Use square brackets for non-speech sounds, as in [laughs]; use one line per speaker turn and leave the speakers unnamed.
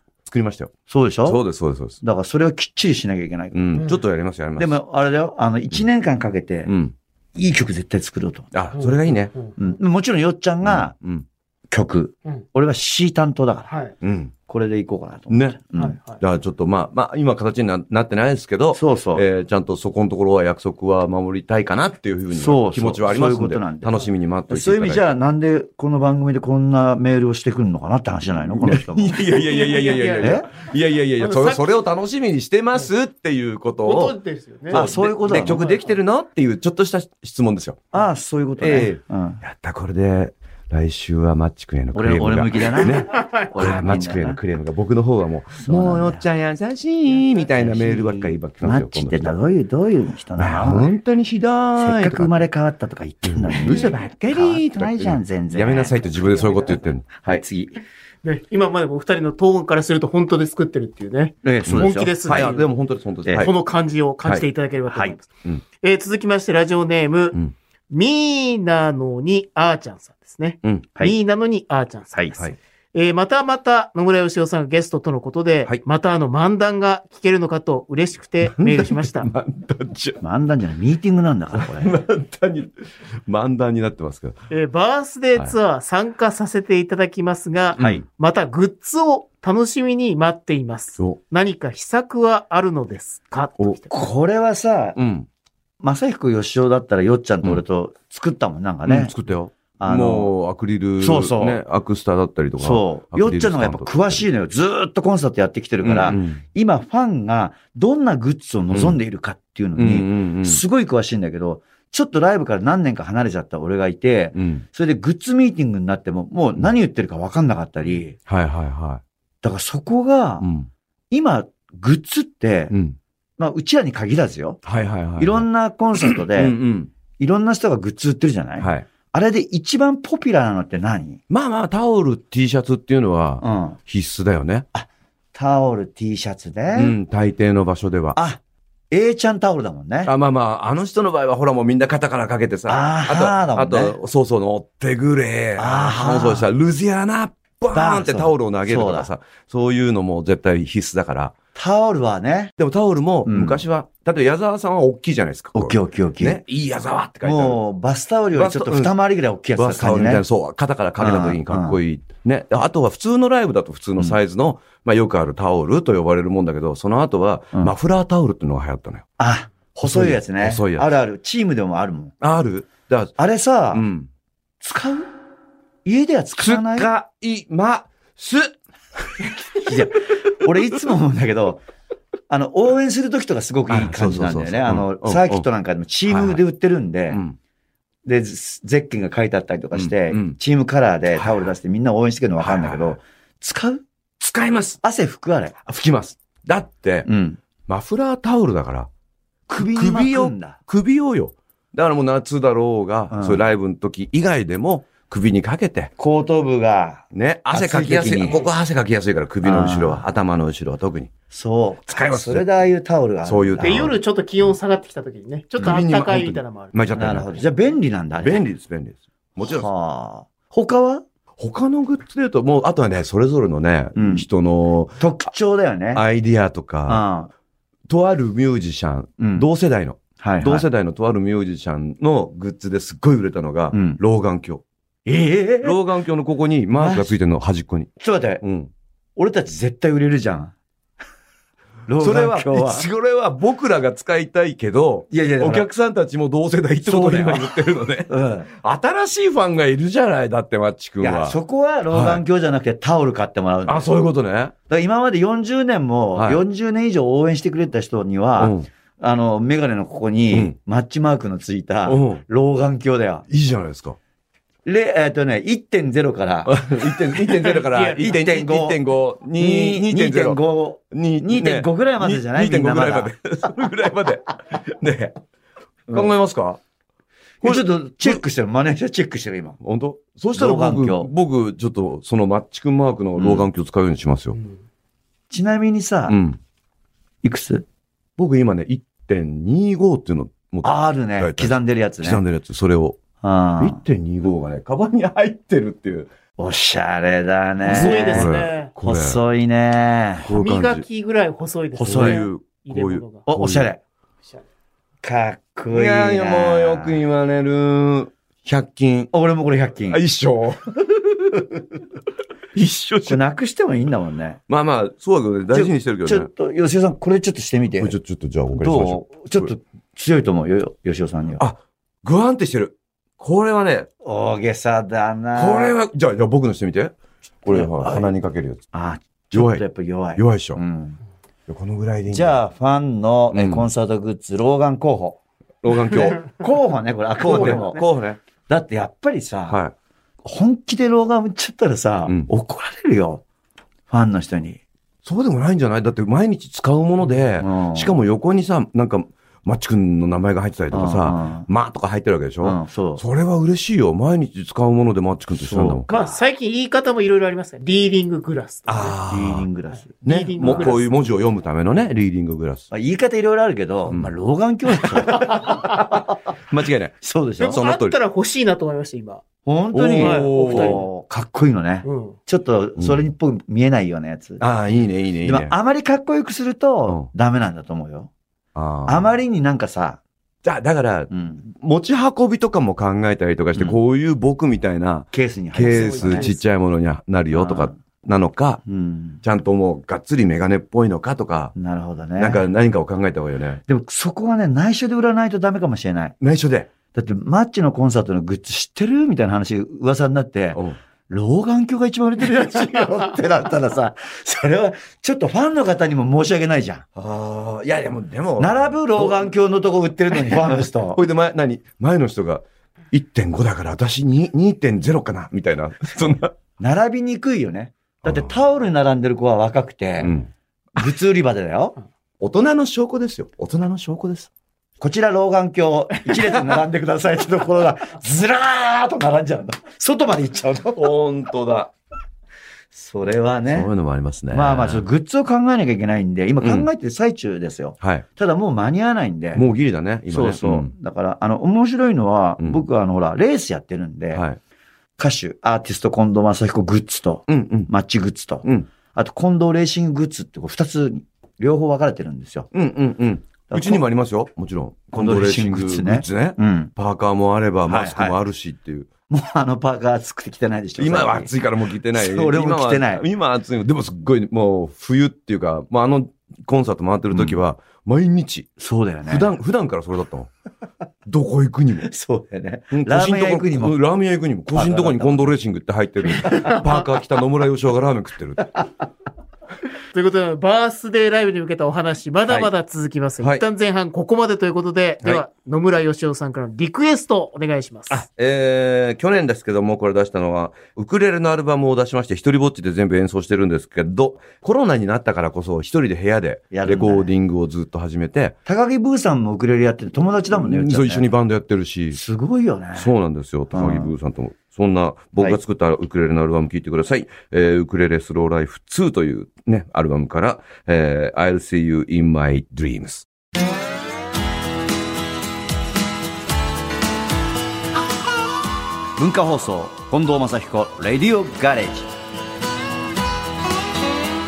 作りましたよ。
そうでしょ
そうです、そうです、そうです。
だから、それはきっちりしなきゃいけない。
うん。ちょっとやります、やります。
で、も、あれだよ。あの、1年間かけて
う、ん。
いい曲絶対作ろうと。
あ、それがいいね。
うん
うん。もちろん、よっちゃんが、
うん。
曲。
うん
俺は C 担当だから、
はい。
うん。
これでいこうかなと思って。
ね
うん
はいはい
だからちょっとまあ、まあ、今形にななってないですけど、
そうそう。
えーちゃんとそこのところは約束は守りたいかなっていうふう
そうそ
に
う
気持ちはあります
そうい
の
うこ
で、
となんで
楽しみに待っておいて
そういう意味じ
ゃ、
ゃ、なんでこの番組でこんなメールをしてくるのかなって話じゃないのこの人も。
いやいやいやいやいやいやいや
え
いやいやいやい
あ
や、
の
そ
さっ
れ
き
それを楽しみにしてますっていうこと
音
を、
ですよね。
あそういうことな
で
の
で曲できてるのっていうちょっとした質問ですよ。
ああ、そういうことね。
え
うん、
やった、これで、来週はマッチ君への
俺 [laughs] 俺向きだな。
ね
俺
あーマッチクへのクレームが、僕の方はもう、
そうなんだ
もうよっちゃん優しいみたいなメールばっかり今来ま
マ
す
ッ
よ。
チって
この
どういう、どういう人
人あ
な
ー
の
本当にひど
せ
い。
っかく生
ま
まれ変わったとか言ってるのに。
嘘ばっかり
変わってないじゃん、全然。
やめなさい
い。
って自分でそういうこと言ってるの。
はい、次。
ね今までもお二人のトーンからすると本当で作ってるっていうね。
ええそうで
本
すよ
気ですね。
はい、でも本当です、本当です。
ええ
はい
この感じを感じていただければと思います。
はいうん
えー続きまして、ラジオネーム、
うん
ミーなのにあーちゃんさんですね。
うん。
はい
ミーなのにあーちゃんさんです。
はい
はい
えーまたまた野村義雄さんがゲストとのことで、
はい
またあの漫談が聞けるのかと嬉しくてメールしま
[laughs]
した。
漫談じゃ、
漫談じゃない、ミーティングなんだから、これ。
漫談に、漫談になってますけど。
えーバースデーツアー参加させていただきますが、
はい。
またグッズを楽しみに待っています。
そ
何か秘策はあるのですか
お
と来て
これはさ
う。、うん。
正彦義雄だったらよっちゃんと俺と作ったもん、なんかね。
うん作ったよ。
あの、
もう、アクリル、
そうそう
ね、アクスターだったりとか。
そう。
アク
よ
リ
っ
ル
ちゃんの方がやっぱ詳しいのよ。ずーっとコンサートやってきてるから、
うん
今ファンがどんなグッズを望んでいるかっていうの
うんうん
に、
うんうん
すごい詳しいんだけど、ちょっとライブから何年か離れちゃった俺がいて、
うん。
それでグッズミーティングになっても、もう何言ってるか分かんなかったり、
はいはいは
だからそこが
い。う、ん。
今、グッズって
う、ん。
まあ、うちらに限らずよ。
はいはいはい。
いろんなコンサート
うんう
で、
ん。
いろんな人がグッズ売ってるじゃない
はい。
あれで一番ポピュラーなのって何
まあまあ、タオル、T シャツっていうの
う
は
ん。
必須だよね。
タオル、T シャツで。
うん、大抵の場所では。
あ、A ちゃんタオルだもんね。
あまあまあ、あの人の場合はほらもうみんな肩からかけてさ、
あー
あと、
はーだもんね
あと、そうそう、乗ってくれ、
あーはー
そうしたらルジアナ、バーンってタオルを投げるとかさ、そういうのも絶対必須だから。
タオルはね、
でもタオルも
うん
昔は、例えば矢沢さんは大きいじゃないですか。
オッケーオッケーオッケー。
ね、いい矢沢って書いてある。
もう、バスタオルよりちょっと二回りぐらい大きいやつだ
バスタオルみたいな、
感じね。
そう、肩からかけた時にかっこいい。ね。あとは普通のライブだと普通のサイズの、まあよくあるタオルと呼ばれるもんだけど、その後は
うん
マフラータオルっていうのが流行ったのよ。
あ、細いやつね。
細いやつ
あるある。チームでもあるもん。
あるだか
あれさ
ら、、うん。
使う家では使わない
使います。
いや、俺いつも思うんだけど、 [laughs] あの、応援するときとかすごくいい感じなんだよね。
あ
あ
そうそ
の
うそうそううん、うん
サーキットなんかでもチームで売ってるんで
う、ん。
で、ゼゼッケンが書いてあったりとかして
うんうん、
チームカラーでタオル出してみんな応援してくれるのわかるんだけ
はい
ど、使う
使います。
汗拭くあれ。
あ吹きます。だって、
うん。
マフラータオルだから、
首に巻くんだ。
首をよ。だからもう夏だろうが、
うん
そういうライブの時以外でも首にかけて、
後頭部が、
ね、汗かきやす
暑い時
い。
に
ここは汗かきやすいから、首の後ろ
あ
は、頭の後ろは特に。
そう。
使います
それでああいうタオルがあるんだ。
そういうタオ
で、
ル
夜ちょっと気温下がってきた時にね、ちょっとあったかいみたいなのもある。
巻いちゃった
な
よ
る
ね
ほど。じゃあ便利なんだね。
便
利。
利です、便利です。もちろん、
はあ。他は
他のグッズで言うと、もう、あとはね、それぞれのね、
うん
人の
特徴だよね。
アイディアと
あ
か、とあるミュージシャン、
うん。
同世代の、
はいはい
同世代のとあるミュージシャンのグッズですっごい売れたのが
うん、
老眼鏡。
ええ
老眼鏡のここにマークがついてるの、端っこに。
ちょっと待って。
うん。
俺たち絶対売れるじゃん。老
それ
眼
は、
鏡は。
それは僕らが使いたいけど、
いやいや
お客さんたちも同世代ってことを今言ってるの
[laughs]
ね。
うん。
新しいファンがいるじゃない、だってマッチ
い
君
や、
は。
そこは老眼鏡じゃなくてタオル買ってもらうんだよ
あ、そういうことね。
だから今まで40年も、
はい
40年以上応援してくれた人には、
うん
あの、メガネのここ
う
に
ん、
マッチマークのついた、
うん。
老眼鏡だよ。
いいじゃないですか。
で、えっ、とね、1.0から、
[laughs] 1.0か
いや
ら1.5、1.5、2 2.0。
2.5、2.5ぐらいまでじゃない
2.5
みん
ぐ
なま
らいま
だ
で。それぐらいま [laughs] で。ねえ
う
考
ん
えますか
これちょっとチェックしてる。マネージャーチェックしてる、今。
本当そうしたら
老眼
僕、
鏡
僕、ちょっと、そのマッチ君マークの老眼鏡使うようにしますよ
う。ん
ちなみにさ、
うん。
いくつ
僕今ね、1.25っていうの持って、
あるね
大。体
刻んでるやつね。
刻んでるやつ、それを。
あー
1.25がね、カバンに入ってるっていう。
おしゃれだね。
細いです
こ
ね
れ。これ
細いね。
こういう
磨
感じ。
きぐらい細いですね。
こう
細
い、
いう
入れ
こうい
物
う。
が。
お、おしゃれ。かっこいいな。
いやいや、もうよく言われる、100均。
俺もこれ100均。
一緒。 [laughs] 一緒
これなくしてもいいんだもんね。
まあまあ、そうだけどね、大事にしてるけ
ちょ
どね
っ。と、吉尾さん、これちょっとしてみて。
これちょっと、ちょっと、じゃあお借りしましょ
どうちょっと強いと思うよ、吉尾さんには。
あう。グワンってしてる。これはね、
大げさだな。
これ。は、じゃあ、じゃあ僕のしてみて。これは
はい
鼻にかけるやつ。
あ、ちょ
弱
っとや
い。
っぱ弱い。
弱いでしょ
う。ん。
いやこのぐらいでいい
じゃあ、ファンのえ
うん
コンサートグッズ、老眼候補。
あ、老眼 [laughs] 鏡。
候補ね、これ、あくまでも。
候補ね。
だってやっぱりさ、
は
本気で老眼打っちゃったらさ
うん、
怒られるよ。ファンの人に。
い。そうでもないんじゃないだって毎日使うもので、しか
も、
も横にさ、なんか、マッチ君の名前が入ってたりとかさ、
さ、
まあとか入ってるわけでし
う
ょ
ん、そう。
それは嬉しいよ。毎日使うものでマッチ君としたんだもん。
まあ、最近言い方もいろいろありますね。リーディンググラスとかね。
リーディ
あ
ングラス。
あ。
リ
ね
ーディン、グ
もうこういう
グ
文字を読むためのね、リーディンググラス。
まあ、言い方いろいろあるけど、
うん
まあ、老眼鏡だと
間違いない。
そうでし
で
ょ
も
[laughs] その
あっ
通り
たら欲しいなと思いました、今。
本当に
おー
お二人
も。
かっこいいのね。
うん。
ちょっと、それにっぽく見えないようなやつ。
ああ、いいね、いいね、いい
でも
ね。、
あまりかっこよくすると、ダメなんだと思うよ。あ
あ
まりになんかさ、
じゃあ、だから、
うん、
持ち運びとかも考えたりとかして、
うん
こういう僕みたいな
ケースに入
ケー
る
そうです
ス、
ね
ちっちゃいものになるよとか、なのか、
うん。
ちゃんともう、がっつりメガネっぽいのかとか、
なるほどね。
なんか何かを考えた方がいいよね。
でもそこはね、内緒で売らないとダメかもしれない。
内緒で。
だって、マッチのコンサートのグッズ知ってるみたいな話、噂になって、老眼鏡が一番売れてるらしいよってなったら [laughs] さ、それはちょっとファンの方にも申し訳ないじゃ
ああ、いや、でも、でも
ん。並ぶ老眼鏡のとこ売ってるのにファンの [laughs] 人
こ。れで前、何前の人が、1.5だから私に2.0かなみたいな。そんな。
並びにくいよね。だってタオルに並んでる子は若くて、
うん。
グッズ売り場でだよ。
大人の証拠ですよ。大人の証拠です。
こちら老眼鏡、一列に並んでくださいってところが、ずらーっと並んじゃうの。外まで行っちゃうの。
本当だ。
それは
そう
ね
い。うのもありますね。
まあまあ、ちょっとグッズを考えなきゃいけないんで、今考えてる最中ですよ。
はい。
ただもう間に合わないんで。
もうギリだね、今ね。
そうそう。
ん
だから、あの、面白いのは、
うん
僕はあの、ほら、レースやってるんで、
はい。
歌手、アーティスト近藤正彦グッズと、
うんうん。
マッチグッズと、
うん
あと近藤レーシンググッズってこう二つ、両方分かれてるんですよ。
うんうんうん。うちにもありますよ。もちろん。
コンドレーシンググッズね
コンドレーシンググッズね
うん。
パーカーもあれば、
はいはい
マスクもあるしっていう。
もうあのパーカー作ってきてないでしょ。
今
最
は
近
暑いからもう着てない。
そう俺も着てない
今は今は暑いの。でもすっごい、もう冬っていうか、まああのコンサート回ってる時は、毎日、
そうだよね。
普。段、普段からそれだったの。どこ行くにも。
そうだよね。
う
[laughs]
ん
ラーメン屋行くにも
個人とこうんラーメン屋行くにも。個人とこにコンドレーシングって入ってる。
[laughs]
パーカー着た野村義雄がラーメン食ってる。
ということで、バースデーライブに向けたお話、まだまだ続きます。
はい
一旦前半ここまでということで、
はい
では、野村義雄さんからのリクエストお願いします。
あ、えー、去年ですけども、これ出したのは、ウクレレのアルバムを出しまして、一人ぼっちで全部演奏してるんですけど、コロナになったからこそ、一人で部屋で、
や
レ
るんだ
コ
ね
ーディングをずっと始めて、
高木ブーさんもウクレレやってて友達だもんね、うちは
そう
ね
一緒に。バンドやってるし、
すごいよね。
そうなんですよ、高木ブーさんとも。そんな、僕が作ったウクレレのアルバム聴いてください。えーウクレレスローライフ2というね、アルバムから、えー I'll see you in my dreams。
文化放送、近藤正彦、レディオガレージ。